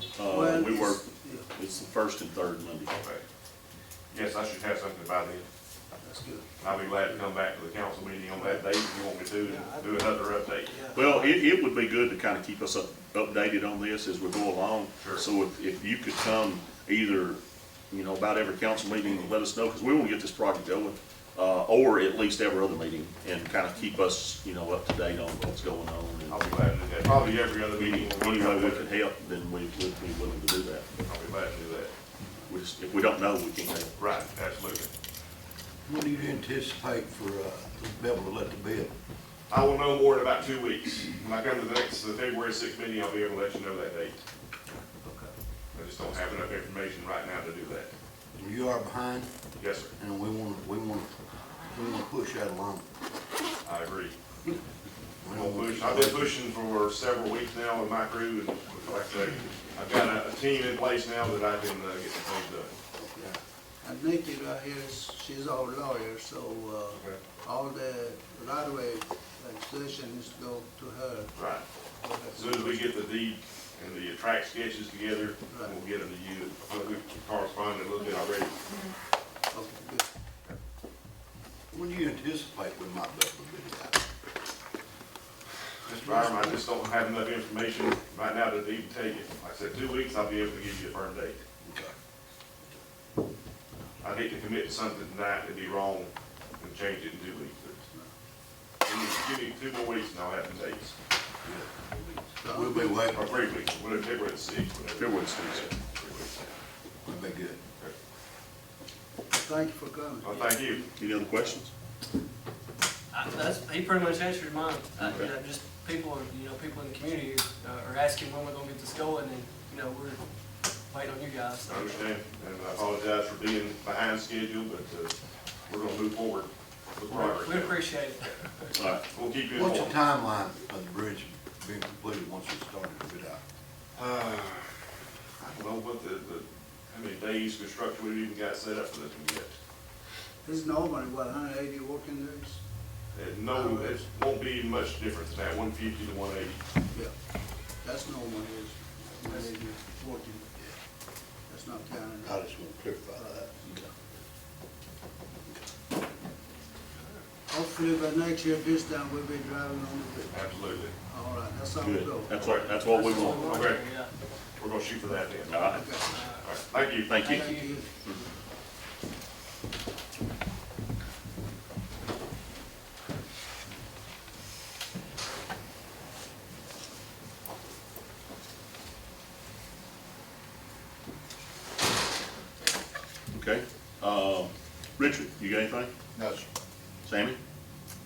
Well, Uh, we it's- work, Yeah, it's the first and third Monday. okay. Yes, I should have something by then, that's good. and I'll be glad to come back to the council meeting on that date if you want me to, and do another update. Yeah. Well, it, it would be good to kind of keep us up, updated on this as we go along. Sure. So if, if you could come either, you know, about every council meeting and let us know, because we want to get this project going. Uh, or at least every other meeting and kind of keep us, you know, up to date on what's going on. I'll and be glad to do that, probably every other Any, meeting. we'll any way work we out can better. help, then we would be willing to do that. I'll be glad to do that, We just, if we don't know, we can't help. right, absolutely. When do you anticipate for, uh, to be able to let the bid? I will know more in about two weeks. When I come to the next, the February sixth meeting, I'll be able to let you know that date. I just don't have enough information right now to do that. You are behind, Yes, sir, and we want, we want, we want to push that along. I agree. We I'm don't gonna want push, to- I've been pushing for several weeks now with my crew, and like I say, I've got a, a team in place now that I can, uh, get the things done. Yeah. And Nikki right here, is- she's our lawyer, so, uh, Okay. all the right away decisions go to her. Right, as soon as we get the deed and the track sketches together, we'll get them to you, I think we've corresponded a little bit already. Okay, good. When do you anticipate we might be able to bid it out? Mr. Byram, I just don't have enough information right now to even tell you. Like I said, two weeks, I'll be able to give you a firm date. Okay. I hate to commit to something tonight and be wrong and change it in two weeks. But Give me, give me two more weeks and I'll have the dates, So, We'll be waiting, or three weeks, whatever, February the sixth, whatever. February the sixth. Yeah, three weeks. we'll be good. Okay. Thank you for coming. Well, thank you. Any other questions? I- That's, he pretty much answered mine. I, you know, just people, are- you know, people in the community uh, are asking when we're gonna get this going, and, you know, we're waiting on you guys, so. I understand, and I apologize for being behind schedule, but, uh, we're gonna move forward with progress. We appreciate it. All right, We'll keep you What's the informed. timeline of the bridge being completed once it's started to bid out? Uh, I don't know what the, the, how many days construction we've even got set up for this one yet. It's normally, what, hundred eighty working days? And no, it won't be much different than that, one fifty to one eighty. Yeah. That's normal, is one eighty working. That's not counting. I just want to clarify that. Hopefully by next year, this time we'll be driving on the bridge. Absolutely. All right, that's how we good. go. That's what, that's what we That's want. we're Okay. doing, yeah. We're gonna shoot for that then. All All right, Okay. right, thank you. thank you. Thank you. Okay, uh, Richard, you got anything? No, sir. Sammy?